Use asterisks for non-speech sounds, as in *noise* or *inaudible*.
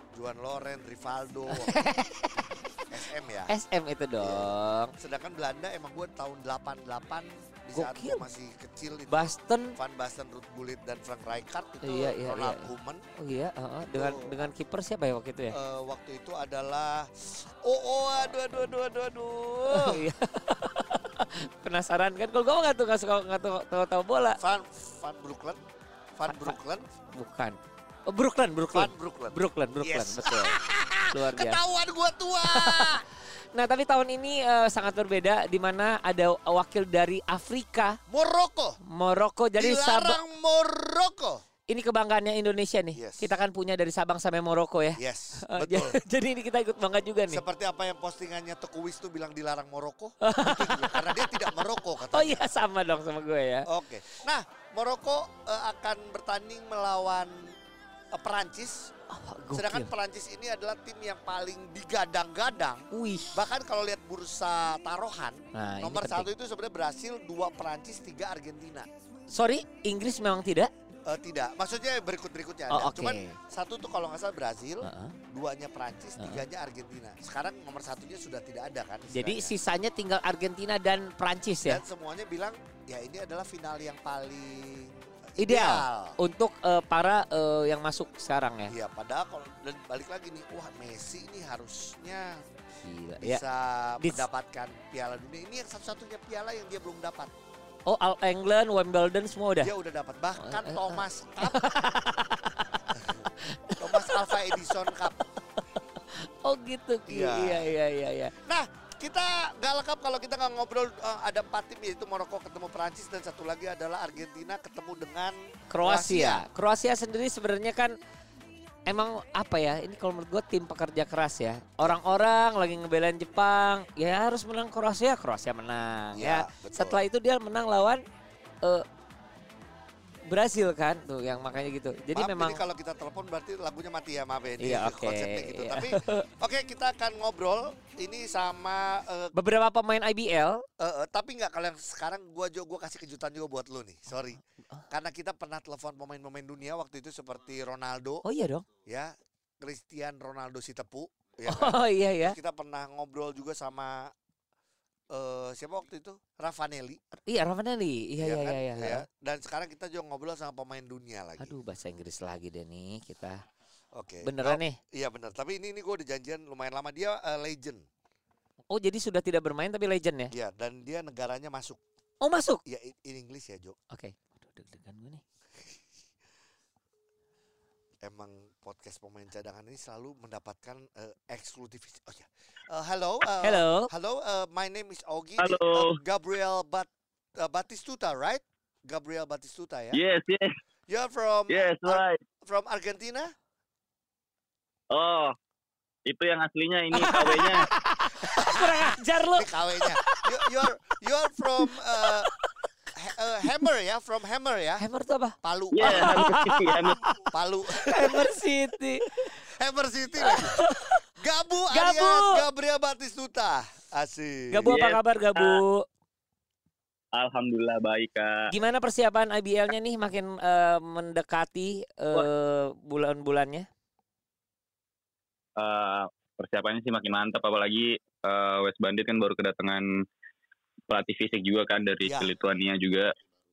Juan Loren, *laughs* Rivaldo. SM ya. SM itu dong. Sedangkan Belanda emang gue tahun 88 di saat Gokil. gue masih kecil itu Basten Van Basten, Ruud Gullit dan Frank Rijkaard itu Iya, iya, Ronald iya. Koeman Oh iya, heeh. dengan Tuh. dengan kiper siapa ya waktu itu ya? eh, waktu itu adalah oh oh aduh aduh aduh aduh aduh Oh *laughs* iya. Penasaran kan? Kalau gue nggak tuh nggak suka nggak tahu tahu- tahu bola. Van Van Brooklyn Van Brooklyn Bukan. Oh, Brooklyn, Brooklyn. Van Brooklyn Brooklyn, Brooklyn, Yes. *laughs* betul. Luar biasa. ketahuan gua *laughs* tua Nah, tapi tahun ini eh, sangat berbeda di mana ada wakil dari Afrika, Moroko Maroko. Jadi Sabang dilarang Moroko ini kebanggaannya Indonesia nih. Yes. Kita kan punya dari Sabang sampai Maroko ya. *laughs* yes Eh, betul Jadi ini kita ikut bangga juga nih. seperti apa yang postingannya Tekuwis tuh bilang dilarang *laughs* Moroko itu juga, karena dia tidak Merokok katanya iya. Oh iya sama dong sama gue ya. Oke. Nah, Maroko eh, akan bertanding melawan eh, Perancis. Oh, gokil. Sedangkan Perancis ini adalah tim yang paling digadang-gadang. Wih. Bahkan kalau lihat bursa taruhan, Nah, ini nomor penting. satu itu sebenarnya Brasil, dua Perancis, tiga Argentina. Sorry, Inggris memang tidak. Eh, tidak, maksudnya berikut-berikutnya ada. Oh, oke. Cuman satu tuh kalau nggak salah Brazil, Heeh. duanya Prancis, tiganya Argentina. Sekarang nomor satunya sudah tidak ada kan? istilahnya. Jadi sisanya tinggal Argentina dan Prancis ya. dan semuanya bilang ya ini adalah final yang paling Ideal untuk eh, para eh, yang masuk sekarang ya. Iya, padahal kalau dan balik lagi nih, wah Messi ini harusnya Gila. Ya. bisa Dis- mendapatkan Piala Dunia. Ini yang satu-satunya piala yang dia belum dapat. Oh, All England, Wimbledon semua udah. Dia udah dapat bahkan Eh, eh, Kan eh. *laughs* Thomas Cup. Thomas Alva Edison Cup. Oh gitu. Ki. Iya. Iya iya iya iya. Nah, kita nggak lengkap kalau kita nggak ngobrol eh, ada empat tim yaitu Maroko ketemu Prancis dan satu lagi adalah Argentina ketemu dengan Kroasia. Kroasia sendiri sebenarnya kan emang apa ya? Ini kalau menurut gue tim pekerja keras ya. Orang-orang lagi ngebelain Jepang, ya harus menang Kroasia. Kroasia menang ya. Iya, betul. Setelah itu dia menang lawan eh, Brasil kan tuh yang makanya gitu. Jadi Maaf, memang ini kalau kita telepon berarti lagunya mati ya, maaf ya. ini Iya, oke, Konsepnya gitu. iya. Tapi oke, kita akan ngobrol ini sama eh, beberapa pemain IBL eh, eh, tapi nggak kalau yang sekarang gua juga gua kasih kejutan juga buat lu nih. Sorry. Oh, Karena kita pernah telepon pemain-pemain dunia waktu itu seperti Ronaldo Oh iya dong. *laughs* ya, Christian Ronaldo si tepu ya. kan? Oh iya *laughs* ya. Terus Kita pernah ngobrol juga sama eh siapa waktu itu? Ravanelli Iya Ravanelli. Iya ya iya kan? iya. iya. Ya. Dan sekarang kita juga ngobrol sama pemain dunia lagi. Aduh bahasa Inggris lagi deh nih kita. Oke. Beneran ya? nih. Iya benar. Tapi ini ini gue udah janjian lumayan lama dia eh, legend. Oh jadi sudah tidak bermain tapi legend Iya ya. dan dia negaranya masuk. Oh masuk. Ya in, in English ya Jo. Oke. Aduh deg-degan gue nih. Emang podcast pemain cadangan ini selalu mendapatkan eh, eksklusivitas. Oh ya. Eh, hello. eh, Hello. Hello. eh, my name is Ogi. Halo. Eh, Gabriel Bat eh, Batistuta, right? Gabriel Batistuta ya. *laughs* Yes, yes, You're from yes, Ar- right. from Argentina? Oh, itu yang aslinya *laughs* ini KW-nya. Kurang ajar lu. Ini KW-nya. You, you're you're from eh, Ha- eh, Hammer ya, from Hammer ya. *laughs* Hammer tuh apa? Palu. Yes, Palu. *laughs* Hammer *laughs* City. Hammer City lagi. Gabu, Gabu. alias Gabriel Batistuta. Asik. Iya. Gabu apa Yes. kabar Gabu? Alhamdulillah baik kak. Gimana persiapan IBL-nya nih makin eh, mendekati eh, bulan-bulannya? Eh, persiapannya sih makin mantap, apalagi eh, West Bandit kan baru kedatangan pelatih fisik juga kan dari Ya. Lituania juga.